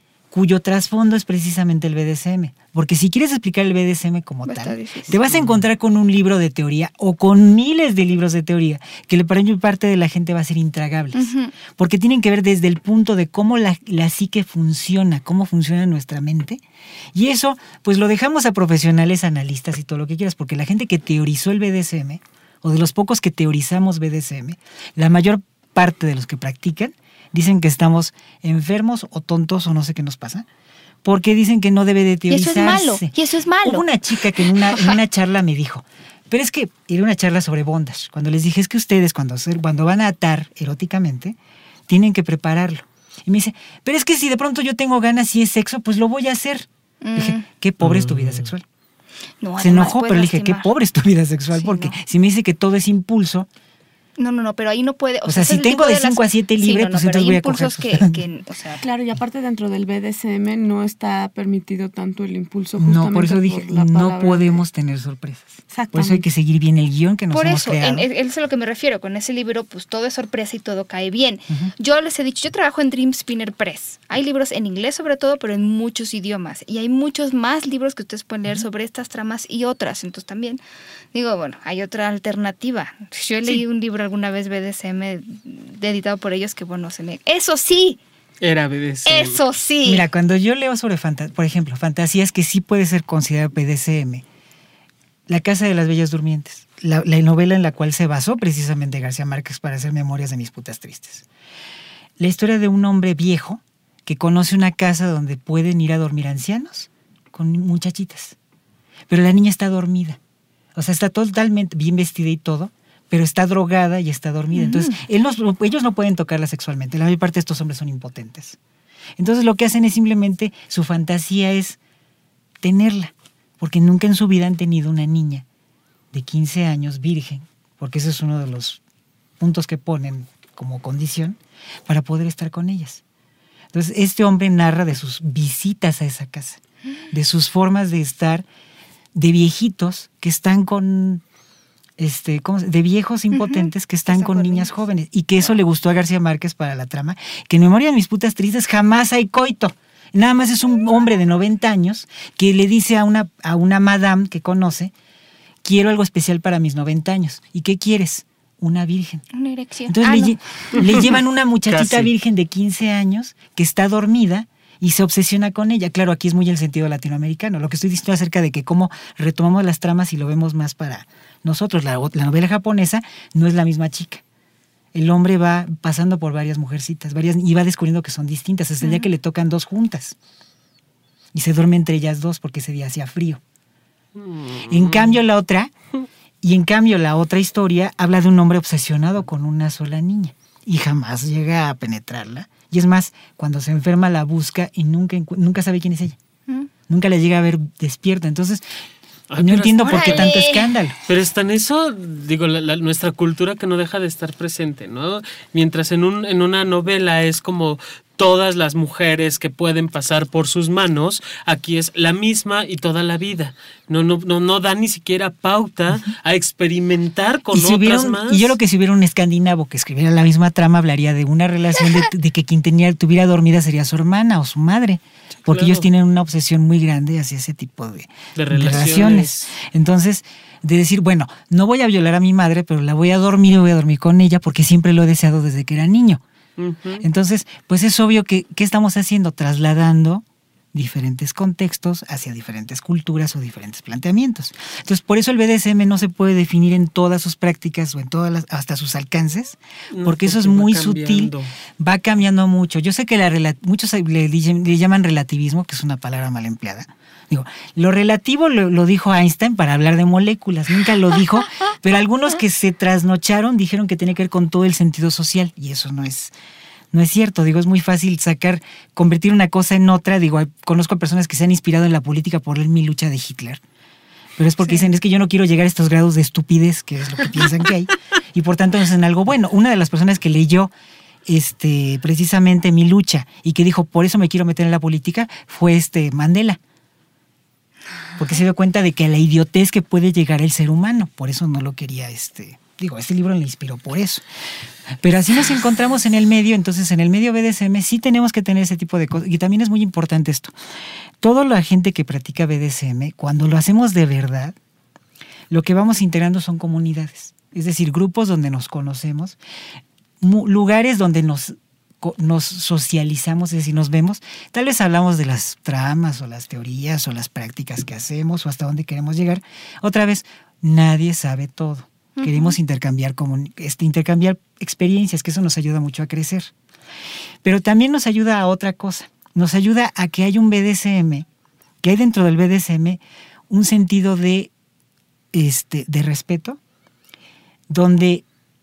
cuyo trasfondo es precisamente el BDSM. Porque si quieres explicar el BDSM como tal, te vas a encontrar con un libro de teoría o con miles de libros de teoría que para parte de la gente va a ser intragables. Porque tienen que ver desde el punto de cómo la, la psique funciona, cómo funciona nuestra mente. Y eso, pues lo dejamos a profesionales, analistas y todo lo que quieras, porque la gente que teorizó el BDSM, o de los pocos que teorizamos BDSM, la mayor parte de los que practican, dicen que estamos enfermos o tontos o no sé qué nos pasa. Porque dicen que no debe de teorizarse. Y eso es malo. Y eso es malo. Hubo una chica que en una, en una charla me dijo, pero es que era una charla sobre bondage. Cuando les dije, es que ustedes cuando, cuando van a atar eróticamente, tienen que prepararlo. Y me dice, pero es que si de pronto yo tengo ganas y es sexo, pues lo voy a hacer. Dije, mm. qué pobre es tu vida sexual. se enojó, pero le dije, qué pobre es tu vida sexual, porque si me dice que todo es impulso, no, no, no, pero ahí no puede. O, sea, si tengo de 5 a 7 libre, pues entonces voy a coger. Que, o sea, claro, y aparte dentro del BDSM no está permitido tanto el impulso. No, por eso dije, no podemos tener sorpresas. Por eso hay que seguir bien el guion que nos por hemos eso, creado. eso es a lo que me refiero. Con ese libro, pues todo es sorpresa y todo cae bien. Yo les he dicho, yo trabajo en Dream Spinner Press. Hay libros en inglés sobre todo, pero en muchos idiomas. Y hay muchos más libros que ustedes pueden leer sobre estas tramas y otras. Entonces también digo, bueno, hay otra alternativa. Yo leí un libro alguna vez BDSM editado por ellos que, bueno, se me... Eso sí. Era BDSM. Eso sí. Mira, cuando yo leo sobre, por ejemplo, fantasías que sí puede ser considerado BDSM, La Casa de las Bellas Durmientes, la, novela en la cual se basó precisamente García Márquez para hacer memorias de mis putas tristes. La historia de un hombre viejo que conoce una casa donde pueden ir a dormir ancianos con muchachitas. Pero la niña está dormida o sea, está totalmente bien vestida y todo, pero está drogada y está dormida. Entonces, ellos no pueden tocarla sexualmente. La mayor parte de estos hombres son impotentes. Entonces, lo que hacen es simplemente, su fantasía es tenerla, porque nunca en su vida han tenido una niña de 15 años virgen, porque ese es uno de los puntos que ponen como condición para poder estar con ellas. Entonces, este hombre narra de sus visitas a esa casa, de sus formas de estar de viejitos que están con este, de viejos impotentes que están con niñas jóvenes y que eso le gustó a García Márquez para la trama, que en memoria de mis putas tristes jamás hay coito. Nada más es un hombre de 90 años que le dice a una, a una madame que conoce, quiero algo especial para mis 90 años. ¿Y qué quieres? Una virgen. Una erección. Entonces ah, le, le, llevan una muchachita virgen de 15 años que está dormida y se obsesiona con ella. Claro, aquí es muy el sentido latinoamericano. Lo que estoy diciendo acerca de que cómo retomamos las tramas y lo vemos más para nosotros. La, novela japonesa no es la misma chica. El hombre va pasando por varias mujercitas, varias, y va descubriendo que son distintas, hasta el día que le tocan dos juntas. Y se duerme entre ellas dos porque ese día hacía frío. Mm. En cambio, la otra, y en cambio, la otra historia habla de un hombre obsesionado con una sola niña y jamás llega a penetrarla y es más, cuando se enferma la busca y nunca, nunca sabe quién es ella. Mm. Nunca la llega a ver despierta. Entonces, no entiendo por qué tanto escándalo. Pero está en eso, digo, nuestra cultura que no deja de estar presente, ¿no? Mientras en, un, en una novela es como todas las mujeres que pueden pasar por sus manos, aquí es la misma y toda la vida. No, no, no, no da ni siquiera pauta a experimentar con otras más. Y yo creo que si hubiera un escandinavo que escribiera la misma trama, hablaría de una relación de, que quien tenía, tuviera dormida sería su hermana o su madre. Porque ellos tienen una obsesión muy grande hacia ese tipo de, relaciones. Entonces, de decir, bueno, no voy a violar a mi madre, pero la voy a dormir y voy a dormir con ella porque siempre lo he deseado desde que era niño. Entonces, pues es obvio que ¿qué estamos haciendo? Trasladando diferentes contextos hacia diferentes culturas o diferentes planteamientos. Entonces, por eso el BDSM no se puede definir en todas sus prácticas o en todas las, hasta sus alcances, porque, eso es muy sutil, va cambiando mucho. Yo sé que la, muchos le, le, llaman relativismo, que es una palabra mal empleada. Digo, lo relativo lo, lo, dijo Einstein para hablar de moléculas, nunca lo dijo, pero algunos que se trasnocharon dijeron que tenía que ver con todo el sentido social, y eso no es, no es cierto. Digo, es muy fácil sacar, convertir una cosa en otra. Digo, conozco a personas que se han inspirado en la política por leer mi lucha de Hitler. Pero es porque dicen, es que yo no quiero llegar a estos grados de estupidez, que es lo que piensan que hay. Y por tanto hacen algo bueno. Una de las personas que leyó este, precisamente mi lucha y que dijo, por eso me quiero meter en la política, fue este Mandela. Porque se dio cuenta de que la idiotez que puede llegar el ser humano. Por eso no lo quería este, digo, este libro le inspiró por eso. Pero así nos encontramos en el medio, entonces en el medio BDSM sí tenemos que tener ese tipo de cosas. Y también es muy importante esto. Toda la gente que practica BDSM, cuando lo hacemos de verdad, lo que vamos integrando son comunidades. Es decir, grupos donde nos conocemos, lugares donde nos, nos socializamos, es decir, nos vemos. Tal vez hablamos de las tramas o las teorías o las prácticas que hacemos o hasta dónde queremos llegar. Otra vez, nadie sabe todo. Queremos intercambiar, este, intercambiar experiencias, que eso nos ayuda mucho a crecer. Pero también nos ayuda a otra cosa. Nos ayuda a que haya un BDSM, que hay dentro del BDSM un sentido de, este, de respeto, donde